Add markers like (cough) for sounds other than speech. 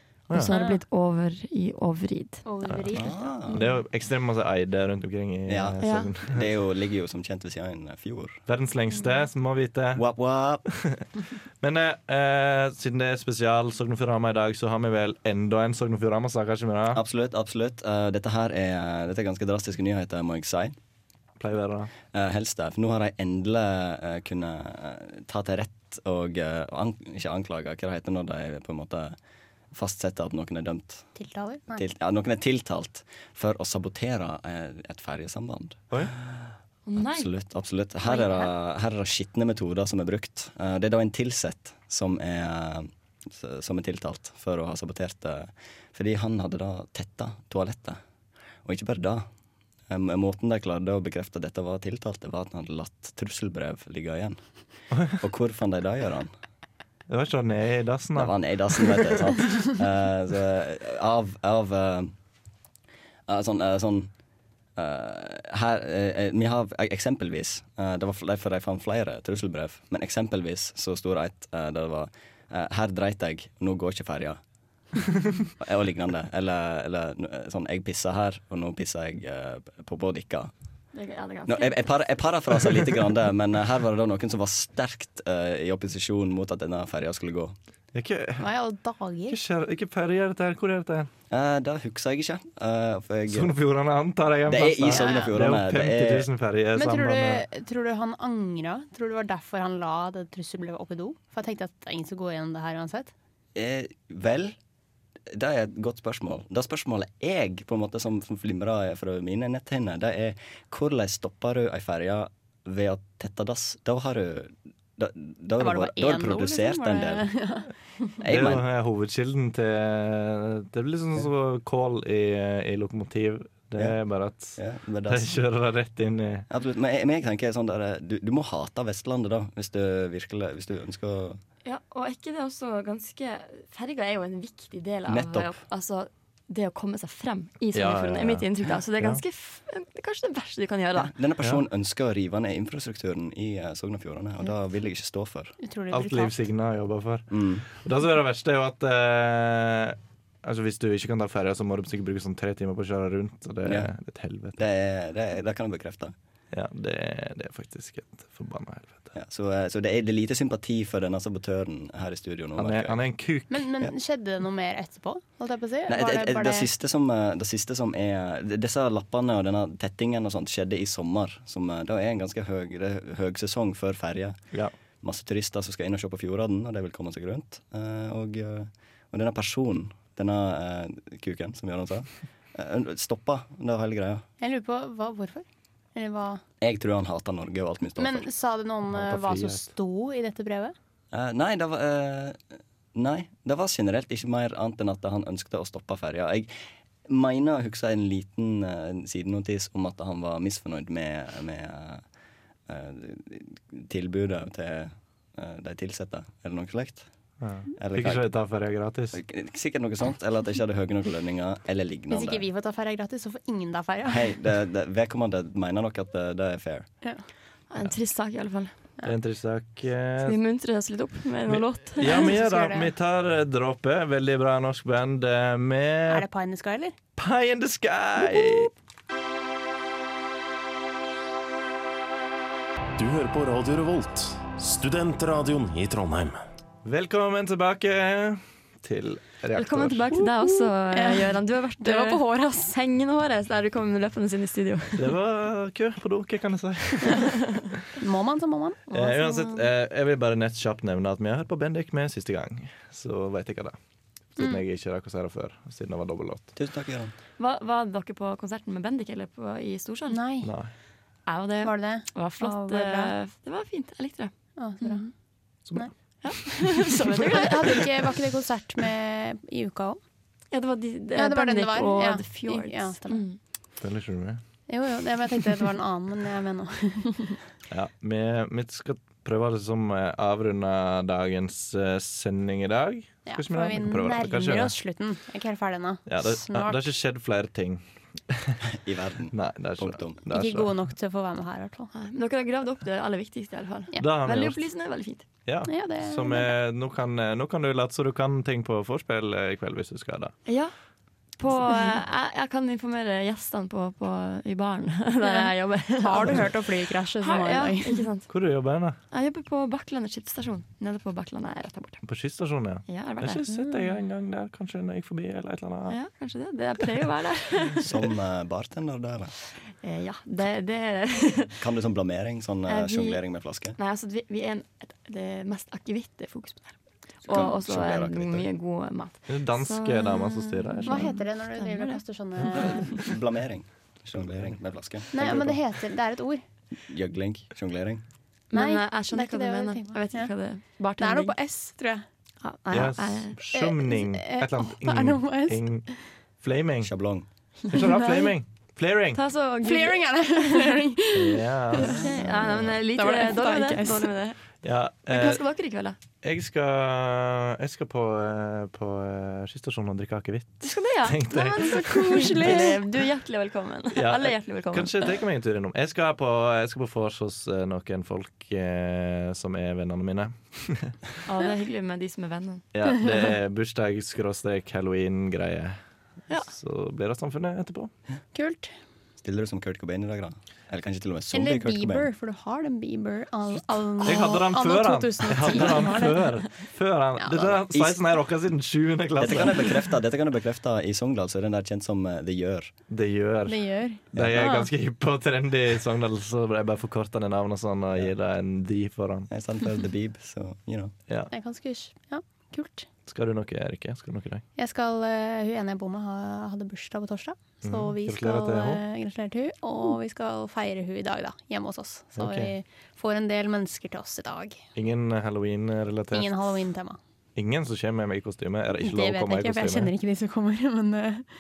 Og så har det blitt over i Overid. Oliveri. Ah, Det er jo ekstremt masse eide rundt omkring i Ja. eh, Ja. Sogn. det er jo, ligger jo som kjent ved siden av en eh, fjord. Verdens lengste, som må vite. Wap, wap. Men eh, eh, siden det er spesial Sogn og Fjordane i dag, så har vi vel enda en Sogn og Fjordane-sak, har ikke vi det? Absolutt, absolutt. Eh, dette her er, dette er ganske drastiske nyheter, må jeg si. Pleier å være det. Eh, helst det. For nå har de endelig eh, kunnet eh, ta til rett og eh, an Ikke anklage, hva det heter når de på en måte fastsetter at noen er dømt. Tiltaler? Nei. Til, ja, noen er tiltalt for å sabotere eh, et ferjesamband. Oi. Nei. Absolutt. absolutt. Her er det, her er det skitne metoder som er brukt. Eh, det er da en tilsett som er, eh, som er tiltalt for å ha sabotert det. Fordi han hadde da tetta toalettet. Og ikke bare det. Eh, Måten de klarte å bekrefte at dette var tiltalte, var at han hadde latt trusselbrev ligge igjen. Og hvor fant de det, Gøran? Det var ikke nede i dassen, Det da. var han i dassen, vet du. Sant? Eh, så, av av eh, eh, sånn, eh, sånn eh, Her eh, eh, Vi har eh, eksempelvis eh, Det var fl- derfor jeg fant flere trusselbrev, men eksempelvis så sto det et eh, der det var eh, 'Her dreit jeg, nå går ikke ferja'. og lignende. Eller, eller eh, sånn 'Jeg pissa her, og nå pisser jeg eh, på både dere'. Det er- ja, det er Nå, ganske- jeg jeg, par, jeg parafraser lite grann, det, men eh, her var det da noen som var sterkt eh, i opposisjon mot at denne ferja skulle gå. Ikke, Hva i alle dager? ikke, skjer- ikke ferje, dette her. Hvor er dette? her? Eh, det husker jeg ikke. Eh, for jeg, Sogn og Fjordane antar jeg er en det er i plass der. Sogn og Fjordane. Det Det er jo er- 50 000 ferjer Men tror sammen. du, tror du han angra? Tror du det var derfor han la det trusselbrevet opp i do? For jeg tenkte at det er ingen som går gjennom det her uansett. Eh, vel, det er et godt spørsmål. Det spørsmålet jeg på en måte som som flimrer fra mine netthinner, det er hvordan stopper du ei ferje ved å tette dass? Da har du da, da, har Var det du vært- bare da har én du do, produsert liksom? Var en del. det- (laughs) Det Jeg er jo mener, eh, hovedkilden til Det blir liksom som kål i, eh, i lokomotiv. Det er bare at ja, med de dass. kjører det rett inn i Absolutt. Men jeg, men jeg tenker sånn der, eh, du, du må hate Vestlandet, da, hvis du virkelig Hvis du ønsker å Ja, og er ikke det også ganske Ferga er jo en viktig del av Nettopp. altså, det å komme seg frem i Ja, ja, Sognefjorden, ja. er mitt inntrykk. da. Så det er Ja. ganske f det er kanskje det verste du kan gjøre. da. Denne personen ønsker å rive ned infrastrukturen i eh, Sogn og Fjordane, og det vil jeg ikke stå for. Utrolig Alt Liv brutalt. Signe har jobba for. Mm. Og Det som er det verste, er jo at eh, altså hvis du ikke kan ta ferja, så må du sikkert bruke sånn tre timer på å kjøre rundt. Og det er Ja. et helvete. Det, er, det, er- det kan jeg bekrefte. Ja, det, er- det er faktisk et forbanna helvete. Ja, så, eh, så det er det er lite sympati for denne sabotøren her i studio nå. Han merker er, jeg. han er en kuk. Men, men skjedde det noe mer etterpå? Holdt jeg på å si? Nei, Var det, det det, bare det, siste som, eh, det siste som er d- Disse lappene og denne tettingen og sånt skjedde i sommer. Som eh, da er en ganske høy, det er høgsesong før ferje. Ja. Masse turister som skal inn og se på fjordene, og de vil komme seg rundt. Eh, og, eh, og denne personen, denne eh, kuken, som Jørgen sa, uh, stoppa det hele greia. Jeg lurer på hva, hvorfor? Eller hva? Jeg tror han hater Norge og alt mye står Men for. sa det noe om Han tar eh, hva som frihet. sto i dette brevet? Eh, nei, det var eh, Nei, det var generelt ikke mer annet enn at han ønsket å stoppe ferja. Jeg mener å huske en liten eh, en sidenotis om at han var misfornøyd med, med eh, tilbudet til eh, de ansatte, eller noe slikt. Ja. Eller Fikk hva- ikke ta ferja gratis. Sikkert noe sånt. Eller at de ikke hadde høye nok lønninger, eller lignende. Hvis ikke vi får ta ferja gratis, så får ingen ta ferja. Hei, det, det, vedkommende mener nok at eh, det, det er fair. En trist sak, i alle fall. Det er en trist sak. Skal eh, vi muntre oss litt opp med Vi- noe låt? Ja, vi Skal vi gjør det. gjøre Vi det? tar eh, Dråpe, veldig bra norsk band, eh, (laughs) Er det Pie med in the Sky, eller? Pie in the Sky. Du hører på Radio Revolt, studentradioen i Trondheim. Velkommen tilbake til Reaktor. Velkommen tilbake til deg også, eh, Gøran. Du har vært Det var på håret, ass. eh, hengende håret der du kom løpende inn i studio. Det var kø på do, hva kan jeg si? Må man, så må man. Eh, uansett, eh, jeg vil bare nett kjapt nevne at vi har hørt på Bendik med siste gang. Så vet jeg hva det er. Siden Mm. jeg ikke rakk å si det før. Siden det var dobbellåt. Tusen takk, Jørgen. Var, var dere på konserten med Bendik eller på, i Storsalen? Nei. Nei. Jeg var det. Var det det? Det var flott. Å, var det bra? eh, det var fint. Jeg (laughs) likte det. Å, så bra. Mm. Så vet dere det. Hadde ikke, var ikke det konsert med i uka òg? Ja, det var, de, det, Ja, det var den det Bendik var. og Ja. The Fjords. Ja, stemmer. Mm. Føler ikke du med? Jo, jo, det, men jeg tenkte det var en annen, men jeg (laughs) mener også. Ja, vi, vi skal prøve å liksom, eh, avrunde dagens eh, sending i dag. Ja, Skal for vi ikke vi prøve det? Kanskje nærmer det. oss slutten. Jeg er ikke helt ferdig ennå. Ja, det, ja, det Snart. har ikke skjedd flere ting. I verden. Nei, det er ikke Punktum. det. er Ikke ikke det. gode nok til å få være med her, i hvert fall. Nei, Men dere har gravd opp det aller viktigste, i alle fall. Det har vi Veldig gjort. opplysende, veldig fint. Ja. Ja, det- Så vi- nå, kan, eh, nå kan du late som du kan ting på vorspiel eh, i kveld, hvis du skal det. Ja. (laughs) På, eh, jeg, jeg kan informere gjestene på, på, i baren (laughs) der jeg jobber. Har du hørt om flykrasjet som Her, var ja, i dag? ikke sant? Hvor du jobber du? Jeg jobber på Bakklandet skipsstasjon. Nede på Bakklandet er rett der borte. På skysstasjonen, ja. Ja, jeg har Jeg har vært ikke der. sett deg engang der, kanskje når jeg gikk forbi, eller et eller annet. Ja, kanskje det. det jeg pleier å være der. Som eh, bartender der, (laughs) Eh, Ja, det, det (laughs) kan du sånn blamering? Sånn eh, Eh, vi- sjonglering med flaske? Nei, altså, vi, vi er en, et, det er mest akevitt det er fokus på der. kan Og også sjonglere eh, akevitt, mye god mat. Det er danske Så- damer som styrer. Hva ikke sant? heter det når du driver og kaster sånne Blamering. Sjonglering med (laughs) flaske. Nei, Tenker du men det på heter Det er et ord. Gjøgling. Sjonglering. Nei, Men eh, jeg skjønner det er ikke hva du det jeg mener. tenker på. Jeg vet ikke Ja. hva det er. Det er noe Bartending. på S, tror jeg. Ja, nei, Yes. jeg- Sjumning. eh, Et eller annet. åh, det er noe med S. Ing, ing, flaming. Sjablong. Ikke det? Flaming. Flaring. Ta så Google- Flearing (laughs) er det. Flearing. Ja. Ok, Ja, nei, men jeg Da liker var det det. F, Dårlig da, med ikke det. S. Dårlig med det. ja Hva eh, skal dere i kveld, da? jeg skal, jeg skal på, eh, på eh, skystasjonen og drikke akevitt. Du skal det, ja? Tenkte Nei, jeg. men så koselig. Du er hjertelig velkommen. Ja, (laughs) eh, Alle er hjertelig velkommen. Kanskje jeg tar meg en tur innom. Jeg skal på, jeg skal på vors hos eh, noen folk eh, som er vennene mine. (laughs) Ja, det er hyggelig med de som er venner. Ja, det er bursdag-halloween-greie. Ja. Så blir det Samfunnet etterpå. Kult. Stiller du som Kurt Cobain i dag, da? Eller kanskje til og med som Eller Kurt Bieber, Cobain? for du har den Bieber all, all, Jeg hadde den anno før han. 2010. Jeg hadde den Har det. før, før han. Ja, Dette er da. sveisen jeg rocka siden 7. Dette kan klasse. jeg bekrefte. Dette kan jeg bekrefte. I Sogndal så er den der kjent som eh, The Gjør. Det gjør. Det gjør. De er Ja. ganske hippe og trendy i Sogndal, så jeg bare forkorter det navnet sånn og gir det en D foran. I stedet for The Beeb, så you know. Ja. Det er ganske ja, kult. Skal du noe, Rikke? Skal du noe i dag? Jeg skal, eh, Hun ene jeg bor med, ha- hadde bursdag på torsdag. Så Mm, vi skal gratulerer til henne. eh, Gratulerer til hun Og vi skal feire hun i dag, da. Hjemme hos oss. Så Ok. vi får en del mennesker til oss i dag. Ingen halloween-relatert? Ingen halloween-tema. Ingen som kommer med meg i kostyme? Er det Det ikke lov vet å komme jeg i ikke, for jeg kostyme? kjenner ikke de som kommer. (laughs) Men eh,